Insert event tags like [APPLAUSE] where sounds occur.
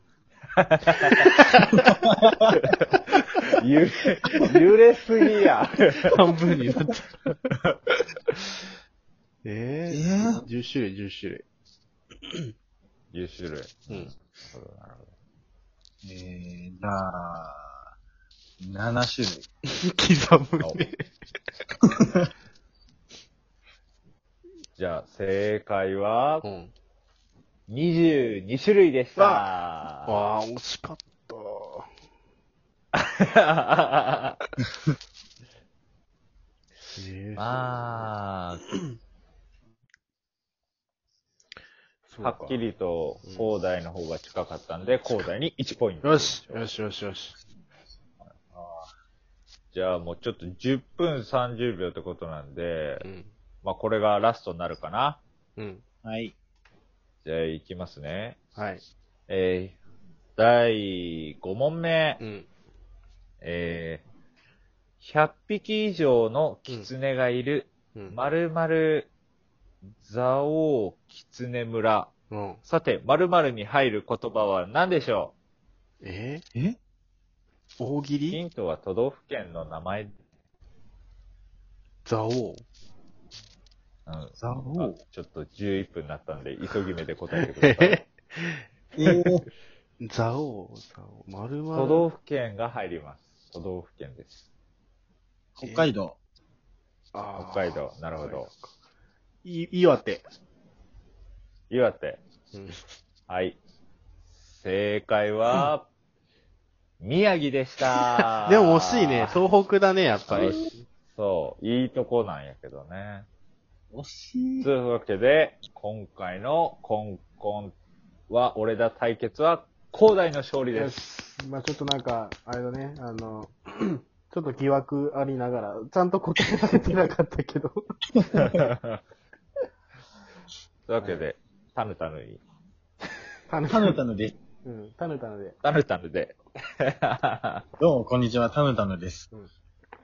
[LAUGHS] 揺れ、揺れすぎや。半分になっちゃええー、10種類、10種類。 10種類。うんなるほど、なるほど。えー、じゃあ、 7種類。刻むね。じゃあ、正解はう、ん。 22種類で [LAUGHS] した。わあ、惜しかった。まええあ、そうはかっき。りと、広大の方が近かったんで、広大に1ポイント。よし、よしよしよし。じゃあもうちょっと10分30秒ってことなんでう、ん。まあこれがラストになるかな。うん。はい。じゃあ行きますね。はい。えー、第5問目。うん。えー、100匹以上の狐がいる、うん。 〇〇蔵王狐村。うん。さて、〇〇に入る言葉は何でしょええ大喜う利ヒントは都道府県の名前。蔵王。うん。ザあオちょっと11分になった [LAUGHS] んで、急ぎ目で答えてください。ええー、蔵王、蔵王。まる [LAUGHS] ま都る。道府県が入ります。都道府県です。 [LAUGHS] 北海道。あー北海道。なるほど。。い、岩手。岩手。うん。はい。正解は、宮城でした。 [LAUGHS] でも惜しいね。東北だね、やっぱり。そう。いいとこなんやけどね。惜しいと。いうわけで、今回のコンコンは、俺だ対決は、広大の勝 [LAUGHS] 利です。す。まあちょっとなんか、あれだね、あの、 [CLEARS THROAT] ちょっと疑惑ありながら、ちゃんと答えられてなかったけど。というわけで、タヌタヌに、たぬタヌタヌです。うん、たぬたぬで。タヌタヌで。どうも、こんにちは。タヌタヌです。